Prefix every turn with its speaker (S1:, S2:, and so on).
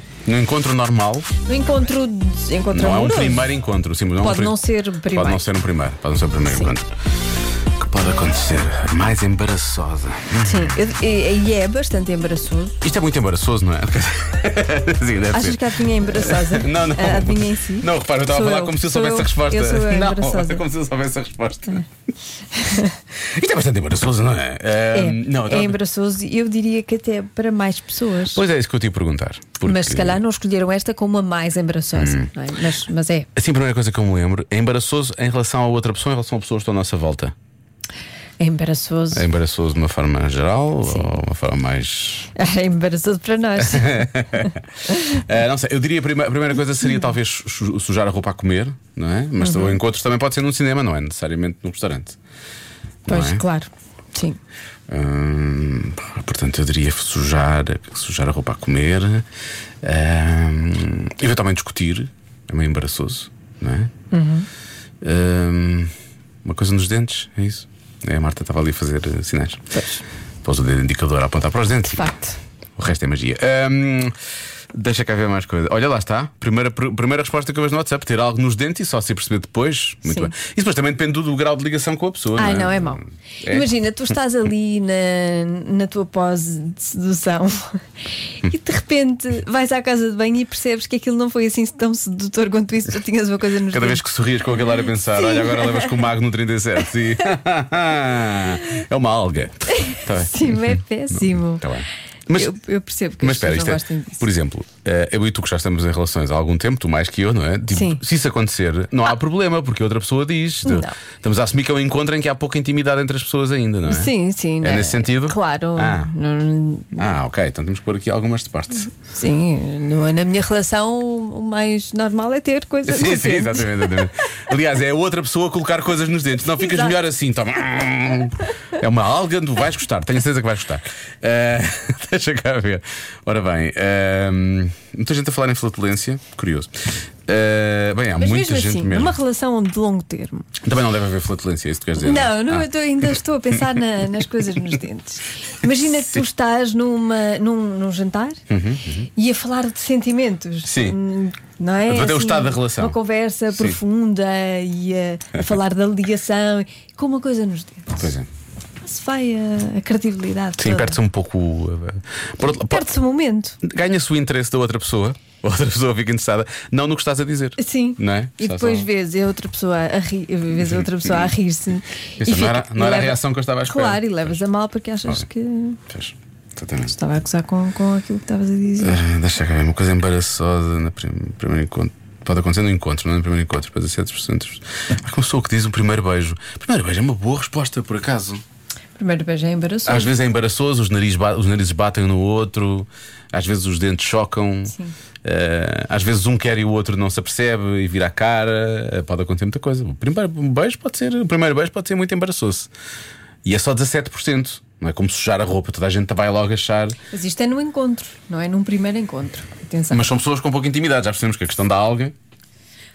S1: No Um encontro normal,
S2: No encontro, de- encontro
S1: não é um
S2: amoroso.
S1: primeiro encontro. Sim, mas não é um
S2: Pode
S1: pri-
S2: não ser
S1: Pode
S2: primeiro.
S1: não ser um primeiro. Pode não ser um primeiro encontro. O que pode acontecer? Mais embaraçosa.
S2: Sim, eu- e e é bastante embaraçoso.
S1: Isto é muito embaraçoso, não é? Sim, deve
S2: Achas
S1: ser.
S2: que a adivinha é embaraçosa?
S1: Não, não.
S2: A adivinha em si?
S1: Não, repara, eu estava
S2: Sou
S1: a falar como se eu
S2: sou
S1: soubesse a resposta.
S2: Eu sou a
S1: não,
S2: embaraçosa.
S1: como se eu soubesse a resposta. Isto é bastante embaraçoso, não é? Ah,
S2: É,
S1: não, eu
S2: é
S1: estava-
S2: embaraçoso e eu diria que até para mais pessoas.
S1: Pois é, isso que eu te ia perguntar. porque- Hum.
S2: Mas se calhar não escolheram esta como a mais embaraçosa. não é? Mas, mas é.
S1: Assim, a primeira coisa que eu me lembro é embaraçoso em relação a outra pessoa, em relação a pessoas que estão à nossa volta.
S2: É embaraçoso.
S1: É embaraçoso de uma forma geral ou uma forma mais.
S2: É embaraçoso para nós.
S1: é? Ah, não sei, eu diria a prima- a primeira coisa
S2: Uhum.
S1: seria talvez su- sujar a roupa a comer, não é? Mas o encontro também pode ser num cinema, não é? Necessariamente num restaurante.
S2: Pois,
S1: Não é?
S2: claro. Sim.
S1: Hum, portanto, eu diria sujar, sujar a roupa a comer, hum, eventualmente discutir, é meio embaraçoso, não é?
S2: Uhum.
S1: Hum, uma coisa nos dentes, é isso? É, a Marta estava ali a fazer eh, sinais. Pôs o dedo indicador a apontar para os dentes.
S2: De facto.
S1: O resto é magia. Hum, deixa cá ver mais coisa. Olha, lá está. Primeira, pr- primeira resposta que eu vejo no WhatsApp: ter algo nos dentes e só se perceber depois. Muito
S2: Sim.
S1: bem. Isso depois também depende do, do grau de ligação com a pessoa.
S2: Ai,
S1: não é,
S2: não, é mau.
S1: É.
S2: Imagina, tu estás ali na, na tua pose de sedução e de repente vais à casa de banho e percebes que aquilo não foi assim tão sedutor quanto isso. Tu tinhas uma coisa nos
S1: Cada vez
S2: dentes.
S1: que sorrias com aquele ar a pensar, olha, agora levas com o Mago no 37 e. é uma alga. Tá bem.
S2: Sim, é péssimo.
S1: Tá bem. Mas,
S2: eu, eu percebo que
S1: mas
S2: as
S1: espera,
S2: pessoas
S1: isto
S2: não
S1: é,
S2: gostam disso.
S1: por exemplo, eh, eu e tu que já estamos em relações há algum tempo, tu mais que eu, não é? Tipo,
S2: Sim.
S1: Se isso acontecer, não há problema, porque outra pessoa diz.
S2: Não.
S1: Estamos a assumir que é um encontro em que há pouca intimidade entre as pessoas ainda, não é?
S2: Sim, sim.
S1: É
S2: né?
S1: nesse sentido?
S2: Claro.
S1: Ah.
S2: não-
S1: Ah, ok, então temos que pôr aqui algumas de parte.
S2: sim, no- na minha relação o mais normal é ter coisas.
S1: Sim,
S2: nos
S1: sim,
S2: dentes.
S1: exatamente, exatamente. Aliás, é outra pessoa a colocar coisas nos dentes. Não ficas
S2: Exato.
S1: melhor assim, toma. É uma alga, tu vais gostar, tenho certeza que vais gostar. Ah, deixa cá ver. Ora bem, ahm, muita gente a falar em flatulência, curioso. Ah, bem, há
S2: Mas
S1: muita
S2: mesmo
S1: gente
S2: assim,
S1: mesmo.
S2: numa relação de longo termo.
S1: Também não deve haver flatulência, é isso que queres dizer?
S2: Não, não,
S1: Ah.
S2: eu tô- ainda estou a pensar na- nas coisas nos dentes. Imagina que tu estás numa, num, num jantar e a falar de sentimentos.
S1: Uhum, Sim.
S2: Hum, Não é?
S1: Até o estado da relação.
S2: Uma conversa
S1: Sim.
S2: profunda e a, a falar da ligação, com uma coisa nos dentes.
S1: Pois é.
S2: Se vai a, a credibilidade.
S1: Sim,
S2: toda.
S1: perde-se um pouco. o- por outro- por-
S2: Perde-se o momento.
S1: Ganha-se o interesse da outra pessoa, Outra pessoa fica interessada, não no que estás a dizer.
S2: Sim.
S1: Não é?
S2: E
S1: Só-
S2: depois
S1: só-
S2: vês a outra pessoa a rir, vês a outra pessoa a rir-se.
S1: Isso
S2: E
S1: não era- não era a
S2: leva-
S1: reação que eu estava à espera.
S2: Claro, e levas a mal porque achas que
S1: Pois, exatamente.
S2: estava a acusar com, com aquilo que estavas a dizer.
S1: Ah, Deixa cá ver, uma coisa embaraçosa no prim- primeiro encontro. Pode acontecer no encontro, não é no primeiro encontro, depois a 7%. Há como pessoa que diz um primeiro beijo. Primeiro beijo é uma boa resposta, por acaso.
S2: Primeiro beijo é embaraçoso.
S1: Às vezes é embaraçoso, os, nariz ba- os narizes batem um no outro, às vezes os dentes chocam, eh, às vezes um quer e o outro não se apercebe e vira a cara, eh, pode acontecer muita coisa. O primeiro beijo pode ser, o primeiro beijo pode ser muito embaraçoso. E é só 17%. Não é como sujar a roupa, toda a gente vai logo achar.
S2: Mas isto é no encontro, não é num primeiro encontro. Atenção.
S1: Mas são pessoas com pouca intimidade, já percebemos que a questão da alga.